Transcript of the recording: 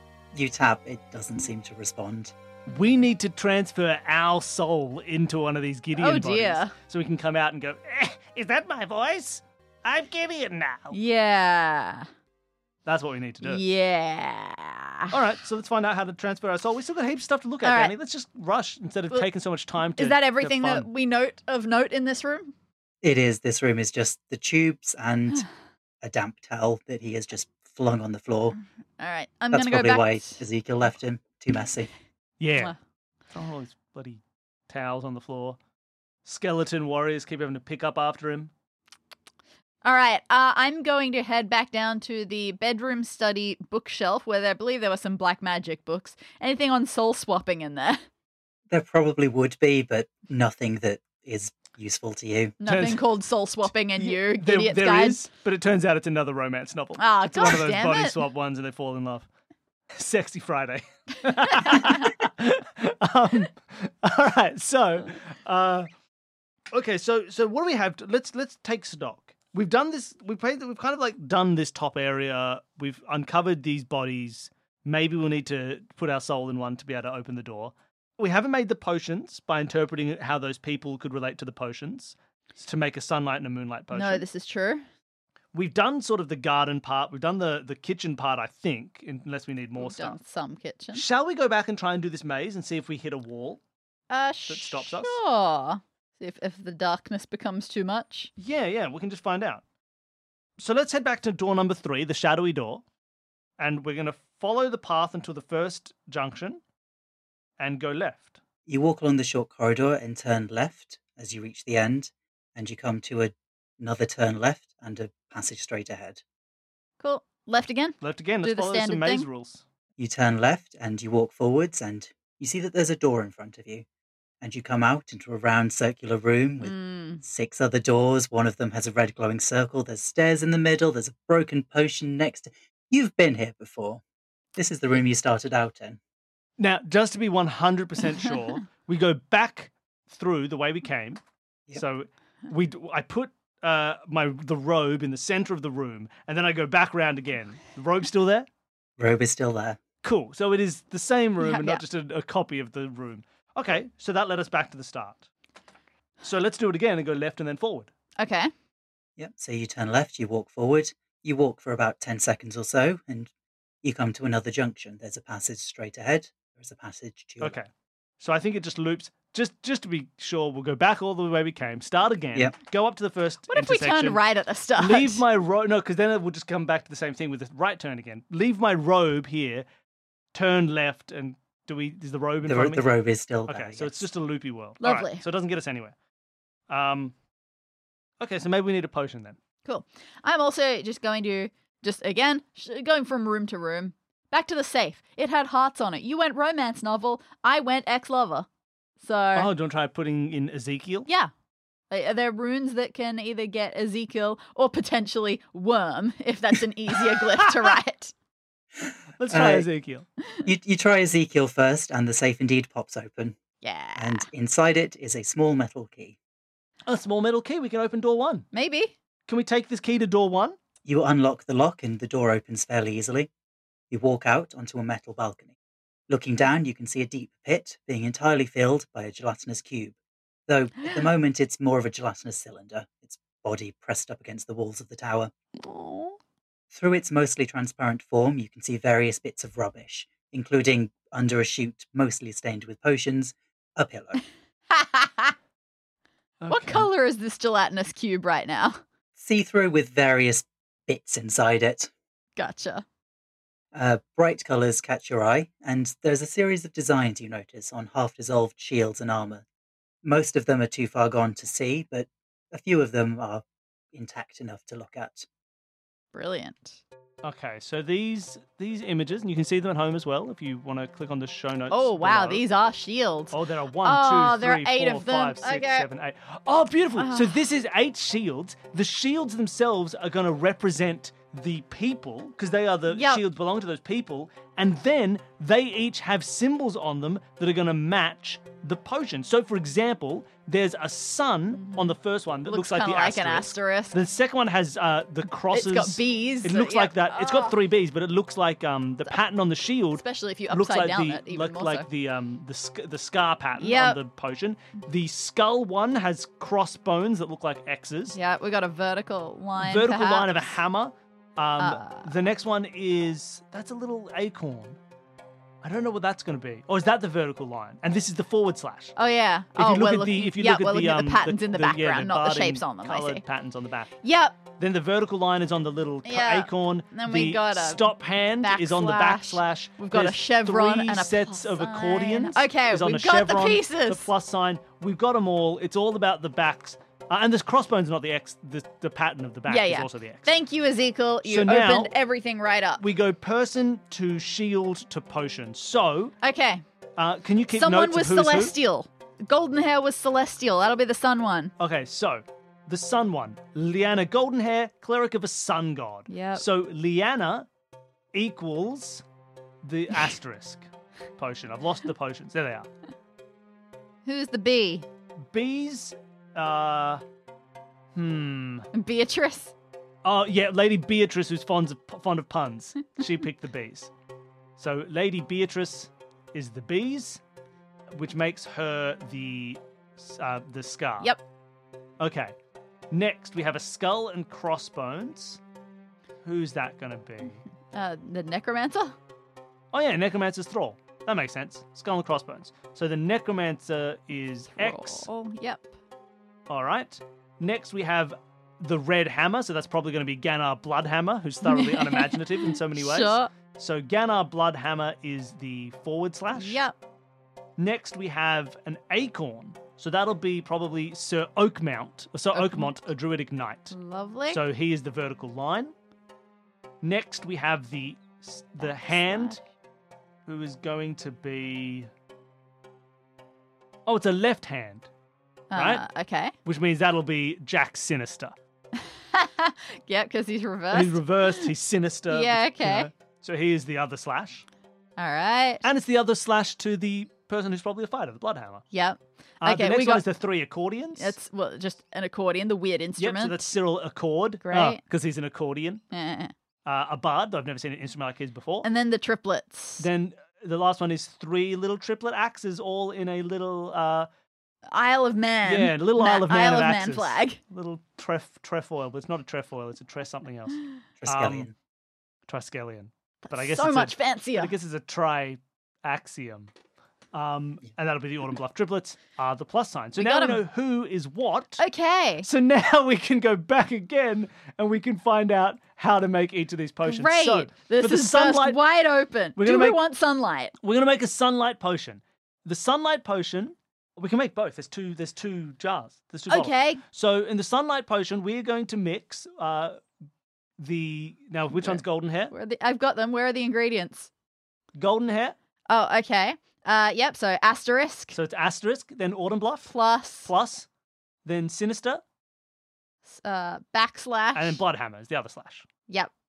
You tap, it doesn't seem to respond. We need to transfer our soul into one of these Gideon Oh, bodies dear. so we can come out and go. "Eh, is that my voice? I'm Gideon now. Yeah. That's what we need to do. Yeah. All right, so let's find out how to transfer our soul. We still got heaps of stuff to look at, All right. Danny. Let's just rush instead of Well, taking so much time. To Is that to everything fun. that we note of note in this room? It is, this room is just the tubes and a damp towel that he has just flung on the floor. All right. I'm That's gonna go probably back. why Ezekiel left him. Too messy. Yeah. Mwah. Throw all these bloody towels on the floor. Skeleton warriors keep having to pick up after him. All right. Uh, I'm going to head back down to the bedroom study bookshelf where I believe there were some black magic books. Anything on soul swapping in there? There probably would be, but nothing that is useful to you. Nothing Turns- called soul swapping in you, there, idiot's there guide. is, but it turns out it's another romance novel. Ah, it's god one of those damn body it. swap ones, and they fall in love. Sexy Friday. um, all right, so uh, okay, so so what do we have? To, let's let's take stock. We've done this. We've played. We've kind of like done this top area. We've uncovered these bodies. Maybe we'll need to put our soul in one to be able to open the door. We haven't made the potions by interpreting how those people could relate to the potions to make a sunlight and a moonlight potion No, this is true. we've done sort of the garden part. We've done the the kitchen part, I think, unless we need more We've stuff. done some kitchen. Shall we go back and try and do this maze and see if we hit a wall? Uh, stops us? sure. See if, if the darkness becomes too much. Yeah, yeah, we can just find out. So let's head back to door number three, the shadowy door, and we're going to follow the path until the first junction and go left. You walk along the short corridor and turn left as you reach the end, and you come to a, another turn left and a passage straight ahead. Cool. Left again. Left again. Do Let's the follow some standard maze thing. rules. You turn left and you walk forwards, and you see that there's a door in front of you, and you come out into a round circular room with Mm. six other doors. One of them has a red glowing circle. There's stairs in the middle. There's a broken potion next. to... You've been here before. This is the room you started out in. Now, just to be 100% sure, we go back through the way we came. Yep. So we d- I put uh, my the robe in the center of the room and then I go back round again. The robe's still there? Robe is still there. Cool. So it is the same room Yeah, and not yeah. just a, a copy of the room. Okay, so that led us back to the start. So let's do it again and go left and then forward. Okay. Yep. So you turn left, you walk forward, you walk for about 10 seconds or so, and You come to another junction. There's a passage straight ahead. There's a passage to your Okay. So I think it just loops. Just just to be sure, we'll go back all the way we came, start again, Yep. go up to the first What if we intersection, turned right at the start? Leave my robe. No, because then it will just come back to the same thing with the right turn again. Leave my robe here, turn left, and do we? Is the robe in The, ro- front the of me? robe is still okay, there. so it's yes. just a loopy world. All right, Lovely. so it doesn't get us anywhere. Um. Okay, so maybe we need a potion then. I'm also just going to just again sh- going from room to room. Back to the safe. It had hearts on it. You went romance novel. I went ex lover. So Oh, do you want to try putting in Ezekiel? yeah, Like, are there runes that can either get Ezekiel or potentially worm if that's an easier glyph to write? Let's try Uh, Ezekiel. you, you try Ezekiel first, and the safe indeed pops open, Yeah, and inside it is a small metal key. A small metal key. We can open door one. maybe. Can we take this key to door one? You unlock the lock, and the door opens fairly easily. You walk out onto a metal balcony. Looking down, you can see a deep pit being entirely filled by a gelatinous cube, though at the moment it's more of a gelatinous cylinder, its body pressed up against the walls of the tower. Through its mostly transparent form, you can see various bits of rubbish, including under a chute mostly stained with potions, a pillow. What Okay. color is this gelatinous cube right now? See through with various bits inside it. Gotcha. Uh, bright colours catch your eye, and there's a series of designs you notice on half dissolved shields and armour. Most of them are too far gone to see, but a few of them are intact enough to look at. Brilliant. Okay, so these these images, and you can see them at home as well. If you want to click on the show notes. Oh wow, below. these are shields. Oh, there are one, Oh, two, there are three, eight four, of them. five, six, Okay. seven, eight. Oh, beautiful. So Ah. this is eight shields. The shields themselves are going to represent the people because they are the Yep. shields belong to those people, and then they each have symbols on them that are going to match the potion. So, for example, there's a sun on the first one that looks, like the kinda like an asterisk. asterisk. The second one has uh, the crosses. It's got bees. It looks yeah. like that. It's Ah. got three B's, but it looks like um, the pattern on the shield Especially if you looks upside like down the it, even like, more like so. the um the sc- the scar pattern on Yep. the potion. The skull one has crossbones that look like X's. Yeah, we got a vertical line. vertical line of a perhaps. hammer. Um, Ah. the next one is that's a little acorn. I don't know what that's going to be. Or is that the vertical line? And this is the forward slash. Oh yeah. If If oh, you look we're at looking, the if you yeah, look at we're the, looking um, at the patterns in the yeah, background, not the barding shapes on them. I coloured see. patterns on the back. Yep. Then the vertical line is on the little c- Yeah. acorn. And then we the got a stop hand is on the backslash. backslash. We've got There's a chevron three and a sets plus of accordions. sign. Okay, is on we've a got the chevron, The pieces. plus sign. We've got them all. It's all about the backs. Uh, and this crossbones, not the X. The, the pattern of the back Yeah, is yeah. also the X. Thank you, Ezekiel. You So now- opened everything right up. we go person to shield to potion. So, okay. uh, can you keep Someone notes was of who's who? celestial. Golden hair was celestial. That'll be the sun one. Okay, so the sun one, Liana Goldenhair, cleric of a sun god. Yep. So Liana equals the asterisk potion. I've lost the potions. There they are. Who's the bee? Bees. Uh, hmm. Beatrice. Oh yeah, Lady Beatrice, who's fond of fond of puns. She picked the bees. So Lady Beatrice is the bees, which makes her the uh, the scar. Yep. Okay. Next, we have a skull and crossbones. Who's that going to be? Uh, the necromancer. Oh, yeah, Necromancer's Thrall. That makes sense. Skull and crossbones. So the Necromancer is X. Oh, yep. All right. Next, we have the Red Hammer. So that's probably going to be Ganar Bloodhammer, who's thoroughly unimaginative in so many ways. Sure. So Ganar Bloodhammer is the forward slash. Yep. Next, we have an acorn. So that'll be probably Sir Oakmount, Sir Oakmount. Oakmont, a druidic knight. Lovely. So he is the vertical line. Next, we have the s- the hand, who is going to be. Oh, it's a left hand, Uh, okay. which means that'll be Jack Sinister. yep, because he's reversed. He's reversed. He's sinister. Yeah, which, you okay. know. So he is the other slash, All right. and it's the other slash to the person who's probably a fighter, the Bloodhammer. Yep. Uh, Okay, the next we one got- is the three accordions. It's well, just an accordion, the weird yep. instrument. So that's Cyril Accord. Great. Because he's an accordion, Eh. uh, a bard. though I've never seen an instrument like his before. And then the triplets. Then uh, the last one is three little triplet axes, all in a little uh, Isle of Man. yeah, a little Ma- Isle of Man of Isle of Man axes. flag. Little tref trefoil, but it's not a trefoil; it's a tres something else. Triskelion. Triskelion. But I guess so it's a- much fancier. I guess it's a tri axiom. Um, and that'll be the Autumn Bluff triplets are the plus sign. So We now got we 'em. know who is what. Okay. So now we can go back again and we can find out how to make each of these potions. Great. So this for the is sunlight, burst wide open. We're Do gonna we make- want sunlight? we're gonna make a sunlight potion. The sunlight potion, we can make both. There's two. There's two jars. There's two. bottles. Okay. So in the sunlight potion, we're going to mix uh, the now which one's golden hair? Where are the... I've got them. Where are the ingredients? Golden hair. Oh, okay. Uh, yep. So asterisk So it's asterisk, then autumn bluff plus, plus, then sinister, uh, backslash. and then bloodhammer is the other slash. Yep.